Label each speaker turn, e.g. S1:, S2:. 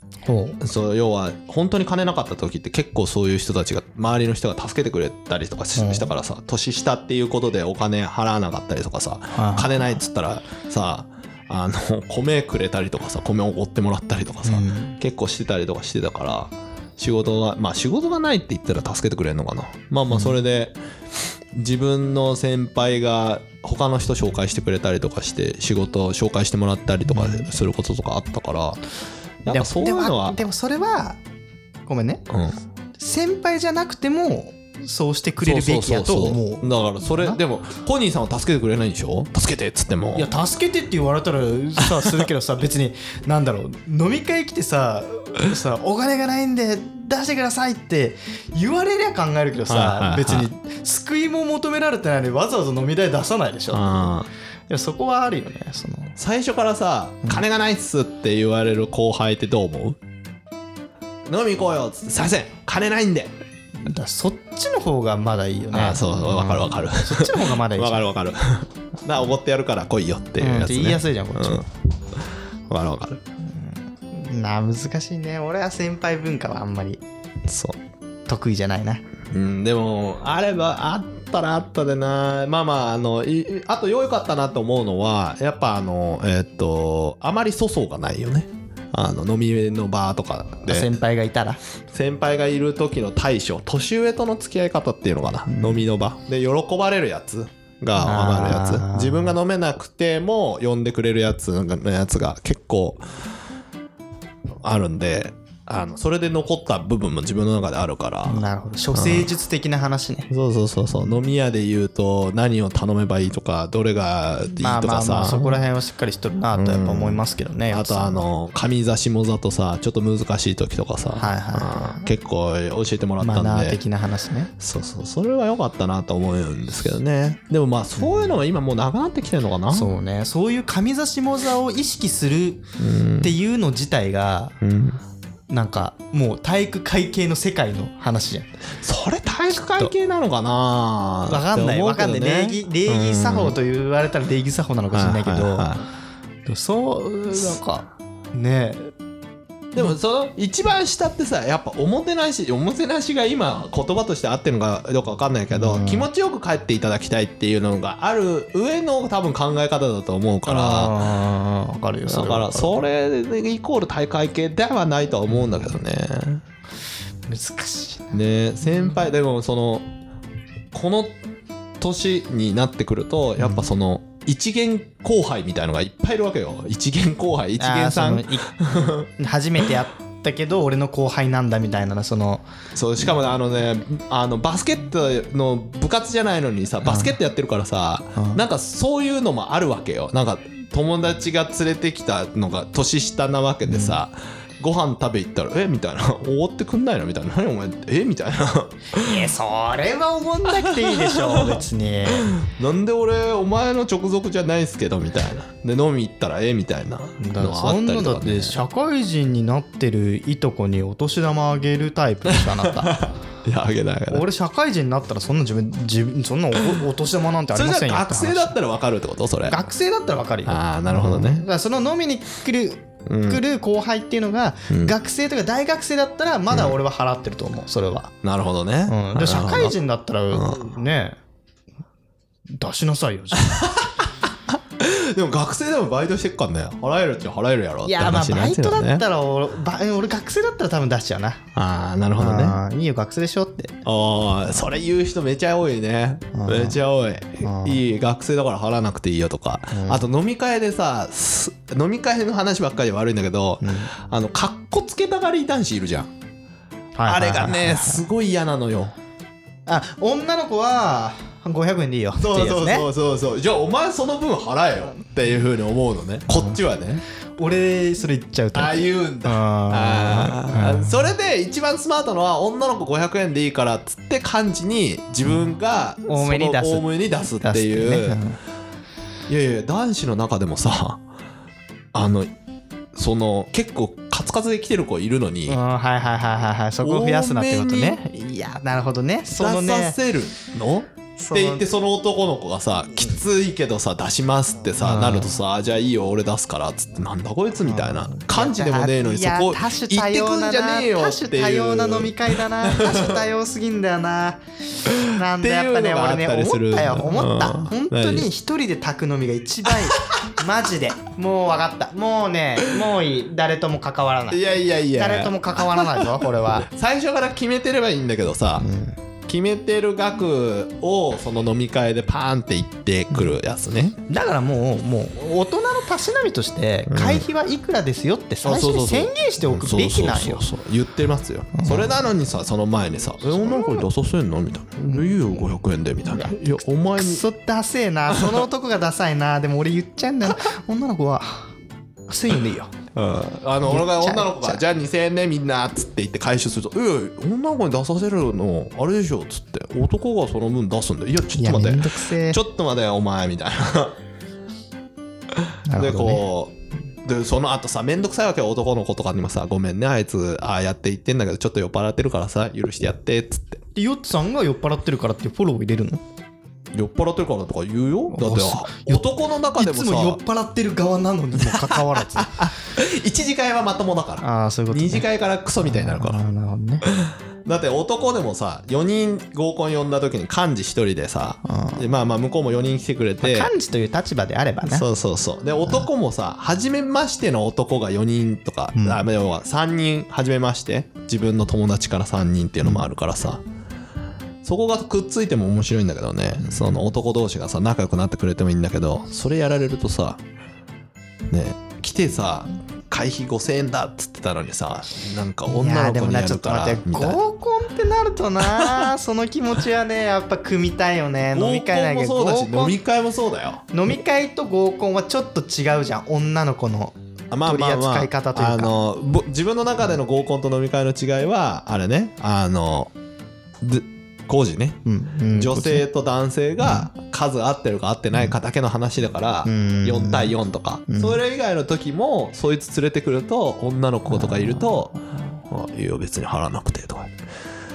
S1: ほう
S2: そう要は本当に金なかった時って結構そういう人たちが周りの人が助けてくれたりとかし
S1: うん
S2: したからさ年下っていうことでお金払わなかったりとかさ
S1: い
S2: 金ないっつったらさあの米くれたりとかさ米おごってもらったりとかさ
S1: うん
S2: 結構してたりとかしてたから仕事がまあ仕事がないって言ったら助けてくれるのかなまあまあそれで自分の先輩が他の人紹介してくれたりとかして仕事を紹介してもらったりとかすることとかあったからやっぱそういうの
S1: でも
S2: は
S1: でもそれはごめんね
S2: うん
S1: 先輩じゃなくてもそうしてくれるべきやと
S2: そうそう
S1: 思
S2: そううそうだからそれでもコニーさんは助けてくれないんでしょ助けてっつっても
S1: いや助けてって言われたらさ するけどさ別になんだろう飲み会来てささお金がないんで出してくださいって言われりゃ考えるけどさ、
S2: はいはいはい
S1: 別に救いも求められてないのにわざわざ飲み代出さないでしょ、い
S2: あ
S1: やそこはあるよねその
S2: 最初からさ「金がないっす」って言われる後輩ってどう思う飲み行こうよっつって「すいません金ないんで
S1: だからそっちの方がまだいいよ」ね
S2: ああそうわかるわかる
S1: そっちの方がまだいいじゃ
S2: わ
S1: ん
S2: かるわ かるなおごってやるから来いよっていう
S1: うんっ
S2: やつ、
S1: て
S2: ね
S1: 言いやすいじゃんこっちも
S2: うんわかるわかる
S1: なあ難しいね俺は先輩文化はあんまり
S2: そ
S1: 得意じゃないな
S2: う、うん、でもあればあったらあったでなまあまああのいいあとよかったなと思うのはやっぱあのえーっとあまり粗相がないよねあの飲みの場とかで
S1: 先輩がいたら
S2: 先輩がいる時の対処年上との付き合い方っていうのかな、飲みの場で喜ばれるやつが分かるや
S1: あー
S2: つ自分が飲めなくても呼んでくれるやつのやつが結構あるんであのそれで残った部分も自分の中であるから、
S1: なるほど処世術的な話ね
S2: そうそうそうそう飲み屋で言うと何を頼めばいいとかどれがいいと
S1: まあま
S2: か
S1: あ
S2: さ、
S1: まあそこら辺はしっかりしとるなとやっぱ思いますけどね
S2: あとあの上座下座とさちょっと難しい時とかさ、
S1: はいは
S2: うん結構教えてもらったん
S1: マ
S2: で
S1: ナー的な話ね
S2: そうそうそれは良かったなと思うんですけどねでもまあそういうのは今もうなくなってきてるのかな、
S1: そうねそういう上座下座を意識するっていうの自体が
S2: うん
S1: なんかもう体育会系の世界の話じゃん
S2: それ体育会系なのかな
S1: わかんないわかんない礼儀礼儀作法
S2: か
S1: と言われたら礼儀作法なのかもしれないけどでもそうなんかね
S2: でもその一番下ってさやっぱおもてなしおもてなしが今言葉として合ってるのかどうかわかんないけど、
S1: うん
S2: 気持ちよく帰っていただきたいっていうのがある上の多分考え方だと思うから
S1: あーわかるよ
S2: だからそれイコール大会系ではないとは思うんだけどね
S1: 難しいな
S2: ね先輩でもそのこの年になってくるとやっぱその一元後輩みたいのがいっぱいいるわけよ一元後輩一元さ
S1: あ
S2: ん
S1: ーそのい 初めてやったけど俺の後輩なんだみたいなその
S2: そうしかもねあのねあのバスケットの部活じゃないのにさバスケットやってるからさ、
S1: うん
S2: なんかそういうのもあるわけよなんか友達が連れてきたのが年下なわけでさ、ご飯食べ行ったら「えみたいな「おごってくんないの?」みたいな「何お前えみたいな
S1: 「いやそれは思んなくていいでし ょ別に
S2: なんで俺お前の直属じゃないっすけどみたいなで飲み行ったらええみたいな」
S1: だから
S2: のあ
S1: そ
S2: っ
S1: ん
S2: た
S1: な
S2: り
S1: だ
S2: と
S1: っ
S2: かね
S1: て社会人になってるいとこにお年玉あげるタイプでしょあな た
S2: いやあげないあげない
S1: 俺社会人になったらそんな自分自分そんなおお年玉なんてあ
S2: そ
S1: り
S2: れ
S1: ま
S2: じ
S1: せ
S2: ゃ
S1: んよ
S2: 学生だったらわかるってことそれあ
S1: 学生だったらわかるよ
S2: あーなるほどね
S1: だからその飲みに来る
S2: うん
S1: 来る後輩っていうのが、
S2: ん
S1: 学生とか大学生だったらまだ俺は払ってると思うそれは、
S2: なるほどね
S1: うん、で社会人だったらね出しなさいよじゃ あ
S2: でも学生でもバイトしてっからね払えるっちゃ払えるやろっ
S1: い
S2: て
S1: やまあ
S2: 話にな
S1: バ
S2: っ
S1: イ
S2: て
S1: ト
S2: る
S1: だ
S2: よね
S1: ったら俺ば俺学生だったら多分出しちゃうな
S2: ああなるほどねあ
S1: あーいいよ学生でしょって
S2: あそれ言う人めちゃ多いね
S1: ん
S2: めちゃ多い
S1: ん
S2: いい学生だから払わなくていいよとかあと飲み会でさす飲み会の話ばっかりで悪いんだけどあのかっこつけたがり男子いるじゃんあれがね、すごい嫌なのよ。
S1: あ女の子は500円でいいよって
S2: そう
S1: いう
S2: そう
S1: やつ
S2: そ
S1: ね
S2: うそうそう。じゃあお前その分払えよっていうふうに思うのね。こっちはね。
S1: 俺それ言っちゃうと
S2: ああ言うんだ。あーそれで一番スマートのは女の子500円でいいからっつって感じに自分がその
S1: 多めに出す
S2: 多めに出すっていう。いやいや男子の中でもさ、あのその結構カツカツで来てる子いるのに
S1: うん、はいはいはいはいはいそこを増やすなってことね
S2: 多
S1: いやなるほどねその
S2: 出さ
S1: ね
S2: せるのって言ってその男の子がさきついけどさ出しますってさ
S1: うん
S2: なるとさじゃあいいよ俺出すからっつってなんだこいつみたいな感じでもねえのに
S1: い
S2: そ
S1: や
S2: こ
S1: 多種
S2: 行
S1: 多
S2: って
S1: 様
S2: くん
S1: な
S2: じゃねえよ
S1: な
S2: っ
S1: 多
S2: て
S1: 種多
S2: い
S1: 様
S2: う
S1: な飲み会だな多種多様すぎんだよななんだやっぱ
S2: ってい
S1: ね
S2: うのがあ
S1: 俺
S2: った
S1: ね
S2: りす
S1: 思
S2: る
S1: ったよ思った
S2: うん
S1: 本当に一人で炊く飲みが一番いいマジでもう分かったもうねもういい誰とも関わらない
S2: いやいやいや
S1: 誰とも関わらないぞこれは
S2: 最初から決めてればいいんだけどさ、決めてる額をその飲み会でパーンって言ってくるやつね、
S1: だからもうもう大人のたしなみとして会費はいくらですよって最初に宣言しておくべきなんよ
S2: そうそうそう言ってますよ、それなのにさその前にさ「え女の子に出させんの?」みたいな「いいよ500円で」みたいな「いやお前
S1: ク
S2: に
S1: ソダセえなその男がダサいなでも俺言っちゃうんだよな女の子は1000円でいいよ
S2: あの俺が女の子が「じゃあ2000円ねみんな」っつって言って回収すると「いやいや女の子に出させるのあれでしょ」っつって「男がその分出すんだよいや
S1: い
S2: ちょっ
S1: や
S2: と
S1: め
S2: 待
S1: ん
S2: っ
S1: ど
S2: て
S1: くせえ
S2: ちょっと待てよお前」みたいな
S1: なるほ
S2: で
S1: どね
S2: こうでその後さ面倒くさいわけよ男の子とかにもさ「ごめんねあいつああやって言ってんだけどちょっと酔っ払ってるからさ許してやって」っつって
S1: でヨッツさんが酔っ払ってるからってフォロー入れるの
S2: 酔っ払ってるからとか言うよだって
S1: あ
S2: 男の中で
S1: い
S2: も
S1: つも酔っ
S2: さ
S1: 払ってる側なのにもかかわら ず
S2: 一次会はまともだから
S1: ああそういうこと、ね、
S2: 二次会からクソみたいになるから
S1: あーなるほどね
S2: だって男でもさ4人合コン呼んだ時に幹事1人でさ
S1: う
S2: でまあまあ向こうも4人来てくれて、
S1: 幹事という立場であればね
S2: そうそうそうで男もさ初めましての男が4人とか、
S1: うん
S2: あ要は3人初めまして自分の友達から3人っていうのもあるからさそこがくっついても面白いんだけどねその男同士がさ仲良くなってくれてもいいんだけどそれやられるとさね来てさ会費5000円だっつってたのにさなんか
S1: いや
S2: 女
S1: ー
S2: の
S1: で
S2: 子
S1: も
S2: にや
S1: なちょ
S2: る
S1: っと
S2: から
S1: 待って
S2: みたいな
S1: 合コンってなると なその気持ちはねやっぱ組みたいよね飲み会なんやけど
S2: 合コンもそうだし飲
S1: 合
S2: み会もそうだよ
S1: コン飲み会と合コンはちょっと違うじゃん女の子の
S2: あまあまあまあ
S1: 取り扱い方というか
S2: あのぼ自分の中での合コンと飲み会の違いはあれねあので工事ね
S1: うん、うん
S2: 女性と男性が数合ってるか合ってないかだけの話だから
S1: うん
S2: 4対4とか
S1: うん
S2: それ以外の時もそいつ連れてくると女の子とかいると「あいいよ別に払わなくて」とか